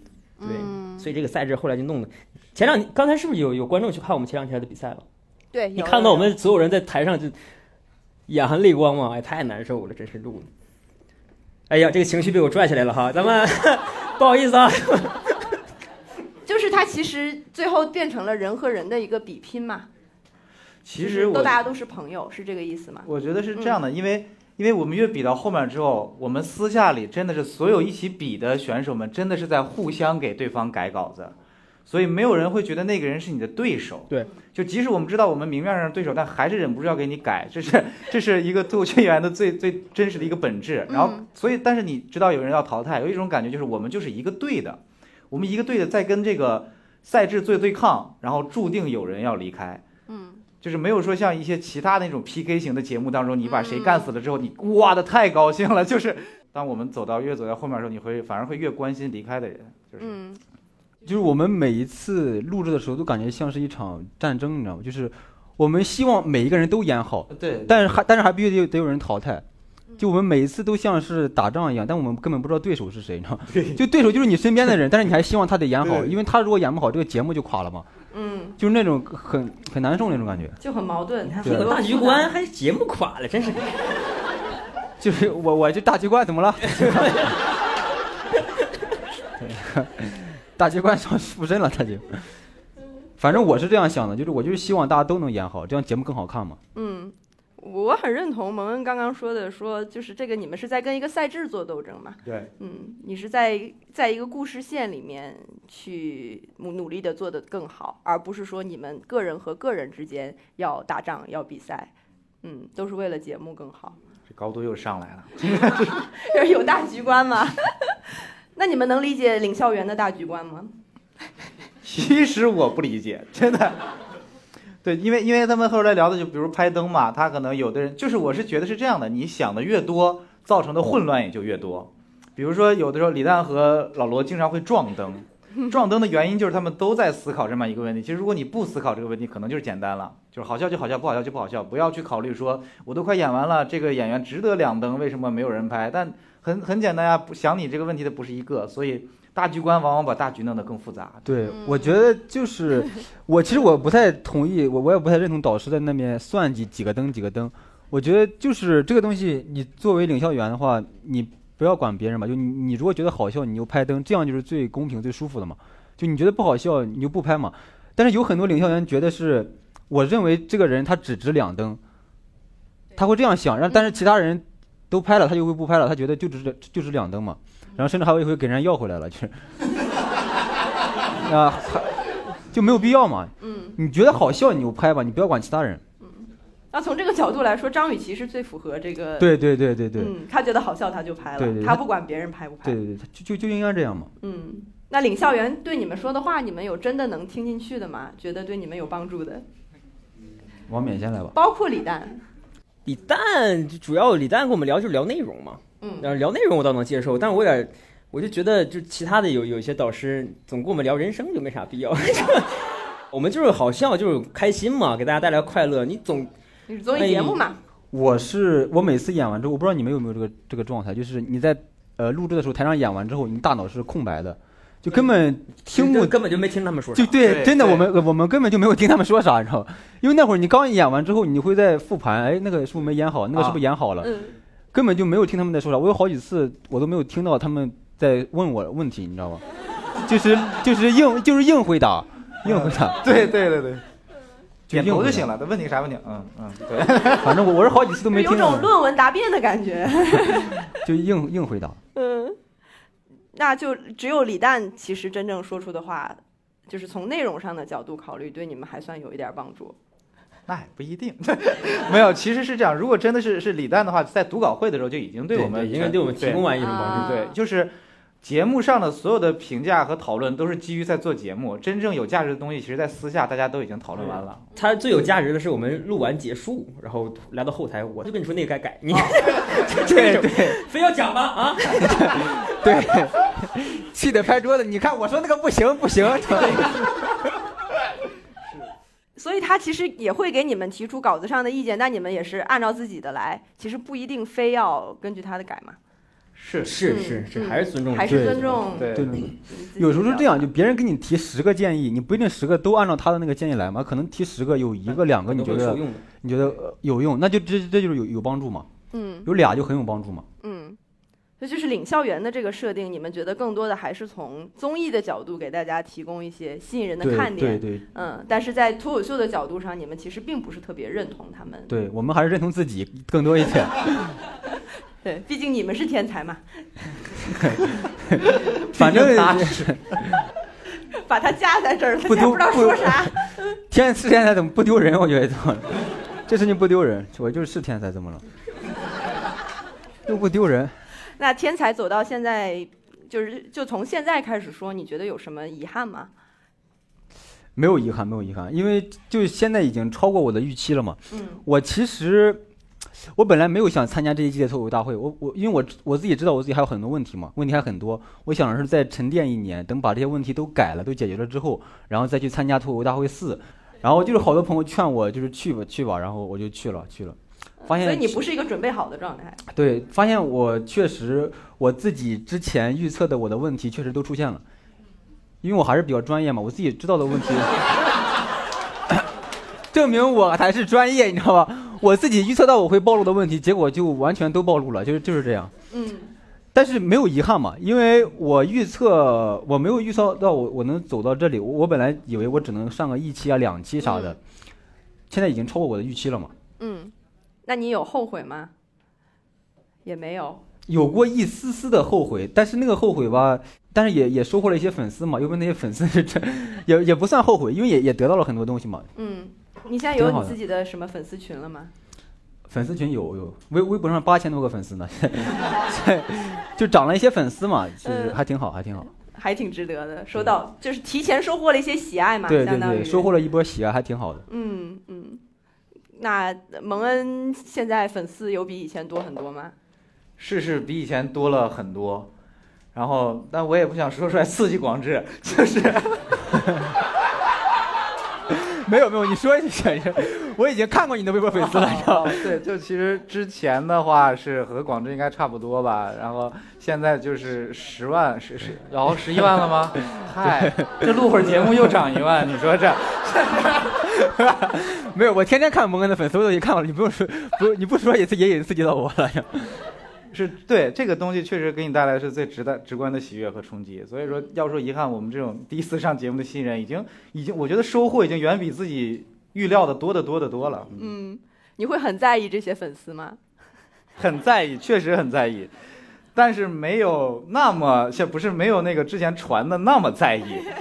对，嗯所以这个赛制后来就弄的。前两刚才是不是有有观众去看我们前两天的比赛了？对，你有看有到我有们所有人在台上就眼含泪光吗？哎，太难受了，真是录的。哎呀，这个情绪被我拽起来了哈，咱们不好意思啊。就是它其实最后变成了人和人的一个比拼嘛。其就实是我都大家都是朋友，是这个意思吗？我觉得是这样的，因为因为我们越比到后面之后，我们私下里真的是所有一起比的选手们，真的是在互相给对方改稿子，所以没有人会觉得那个人是你的对手。对，就即使我们知道我们明面上是对手，但还是忍不住要给你改，这是这是一个脱口秀演员的最最真实的一个本质。然后嗯，所以但是你知道有人要淘汰，有一种感觉就是我们就是一个队的，我们一个队的在跟这个赛制做对抗，然后注定有人要离开。嗯，就是没有说像一些其他那种 PK 型的节目当中，你把谁干死了之后，你哇的太高兴了。就是当我们走到越走到后面的时候，你会反而会越关心离开的人。就是嗯，就是我们每一次录制的时候，都感觉像是一场战争，你知道吗？就是我们希望每一个人都演好，对但是还但是还必须得有得有人淘汰。就我们每一次都像是打仗一样，但我们根本不知道对手是谁，你知 道吗？就对手就是你身边的人，但是你还希望他得演好，对因为他如果演不好，这个节目就垮了嘛。嗯，就是那种很很难受那种感觉。就很矛盾。他对这个大局观还节目垮了，真是。就是我我这大局观怎么了？ 大局观上附身了，他就。反正我是这样想的，就是我就是希望大家都能演好，这样节目更好看嘛。嗯，我很认同萌萌刚刚说的，说就是这个你们是在跟一个赛制做斗争嘛？对，嗯，你是在在一个故事线里面去努努力的做得更好，而不是说你们个人和个人之间要打仗要比赛。嗯，都是为了节目更好， 这高度又上来了。就是有大局观嘛。 那你们能理解领校园的大局观吗？其实我不理解， 真的。对，因为因为他们后来聊的，就比如拍灯嘛，他可能有的人就是我是觉得是这样的，你想的越多，造成的混乱也就越多。比如说，有的时候李诞和老罗经常会撞灯，撞灯的原因就是他们都在思考这么一个问题。其实如果你不思考这个问题，可能就是简单了，就是好笑就好笑，不好笑就不好笑，不要去考虑说我都快演完了，这个演啊员值得两灯，为什么没有人拍？但很很简单呀、不想你这个问题的不是一个，所以大局观往往把大局弄得更复杂。对，我嗯觉得就是我，其实我不太同意，我我也不太认同导师在那边算计几个灯几个灯。我觉得就是这个东西，你作为领笑员的话，你不要管别人嘛，就你你如果觉得好笑，你就拍灯，这样就是最公平最舒服的嘛。就你觉得不好笑，你就不拍嘛。但是有很多领笑员觉得是，我认为这个人他只值两灯，他会这样想，让但是其他人都拍了，他就会不拍了，他觉得就值就值两灯嘛。然后甚至还有一回给人家要回来了，就是。啊，还就没有必要嘛。嗯，你觉得好笑你就拍吧，你不要管其他人。那从这个角度来说，张雨绮是最符合这个。，对对对对对、嗯，她觉得好笑，她就拍了，对对她不管别人拍不拍。对对对，就就就应该这样嘛。嗯，那领校园对你们说的话，你们有真的能听进去的吗？觉得对你们有帮助的，王冕先来吧。包括李诞。李诞主要李诞跟我们聊就是聊内容嘛，嗯，然后聊内容我倒能接受，但是我有点，我就觉得就其他的有有一些导师总跟我们聊人生就没啥必要。 我们就是好笑，就是开心嘛，给大家带来快乐。你总你是综艺节目嘛？我是我每次演完之后，我不知道你们有没有这个这个状态，就是你在呃录制的时候，台上演完之后，你大脑是空白的，就根本听不根本就没听他们说啥就。对，对真的，对我们我们根本就没有听他们说啥，你知道吗？因为那会儿你刚演完之后，你会在复盘，哎，那个是不是没演好？那个是不是演好了？嗯，根本就没有听他们在说啥。我有好几次我都没有听到他们在问我问题，你知道吗？就是就是硬就是硬回答，硬回答， 对对对对，就点硬头回就答行。了。他问你啥问题？嗯嗯，对。 反正我我是好几次都没有听到种，论文答辩的感 觉。就硬硬回答。嗯，那就只有李诞其实真正说出的话，就是从内容上的角度考虑，对你们还算有一点帮助。那也不一定， 没有，其实是这样。如果真的是是李诞的话，在读稿会的时候就已经对我们应该对我们提供完一种帮助。啊对，就是节目上的所有的评价和讨论都是基于在做节目，真正有价值的东西，其实在私下大家都已经讨论完了。它最有价值的是我们录完结束，然后来到后台，我就跟你说那个该改，你对对 非要讲吗？啊，对， 气得拍桌子。你看我说那个不行不行，所以他其实也会给你们提出稿子上的意见，但你们也是按照自己的来，其实不一定非要根据他的改嘛，是，是是是是是，还还是尊重，嗯还是尊重。对对对对。你自己有时候是这的。样，就别人给你提十个建议，你不一定十个都按照他的那个建议来嘛，可能提十个有一个两个你觉得用的？你觉得呃有用，那就这这就是有有帮助嘛，嗯有俩就很有帮助嘛。嗯，这就是领校园的这个设定，你们觉得更多的还是从综艺的角度给大家提供一些吸引人的对看点。对对嗯，但是在脱口秀的角度上，你们其实并不是特别认同他们。对，我们还是认同自己更多一点。对，毕竟你们是天才嘛，反正他把它架在这儿了，不大家丢不知道不说啥。 天是天才怎么不丢人？我觉得这事情不丢人，我就是天才怎么了？ 又不丢人。那天才走到现在，就是就从现在开始说，你觉得有什么遗憾吗？没有遗憾，没有遗憾，因为就现在已经超过我的预期了嘛。嗯我其实，我本来没有想参加这一届脱口秀大会，我我因为我我自己知道我自己还有很多问题嘛，问题还很多。我想的是再沉淀一年，等把这些问题都改了、都解决了之后，然后再去参加脱口秀大会四。然后就是好多朋友劝我，就是去吧去吧，然后我就去了去了，发现所以你不是一个准备好的状态。对，发现我确实我自己之前预测的我的问题确实都出现了，因为我还是比较专业嘛，我自己知道的问题， 证明我还是专业，你知道吧？我自己预测到我会暴露的问题，结果就完全都暴露了，就是就是这样。嗯但是没有遗憾嘛，因为我预测我没有预测到我我能走到这里，我我本来以为我只能上个一期啊两期啥的，嗯现在已经超过我的预期了嘛。嗯，那你有后悔吗？也没有。有过一丝丝的后悔，但是那个后悔吧，但是也也收获了一些粉丝嘛，因为那些粉丝是真，也也不算后悔，因为也也得到了很多东西嘛。嗯，你现在有挺好你的自己的什么粉丝群了吗？粉丝群有有微微博上八千多个粉丝呢，就涨了一些粉丝嘛，就是嗯还挺好，还挺好。还挺值得的，收到就是提前收获了一些喜爱嘛，对对相当于对，收获了一波喜爱，还挺好的。嗯，嗯，那蒙恩现在粉丝有比以前多很多吗？是是比以前多了很多。然后，但我也不想说出来刺激广志，就是没有没有，你说一下， 我已经看过你的微博粉丝了，你知道吗？对， 就其实之前的话是和广志应该差不多吧，然后现在就是十万十十，然后十一万了吗？嗨，这录会儿节目又涨一万，你说这 没有，我天天看蒙恩的粉丝，我都已经看过了，你不用说，不，你不说也刺也也刺激到我了。是对这个东西确实给你带来是最直的直观的喜悦和冲击。所以说，要说遗憾，我们这种第一次上节目的新人，已经已经，我觉得收获已经远比自己预料的多得多得多了。嗯嗯，你会很在意这些粉丝吗？很在意，确实很在意，但是没有那么，现不是没有那个之前传的那么在 意。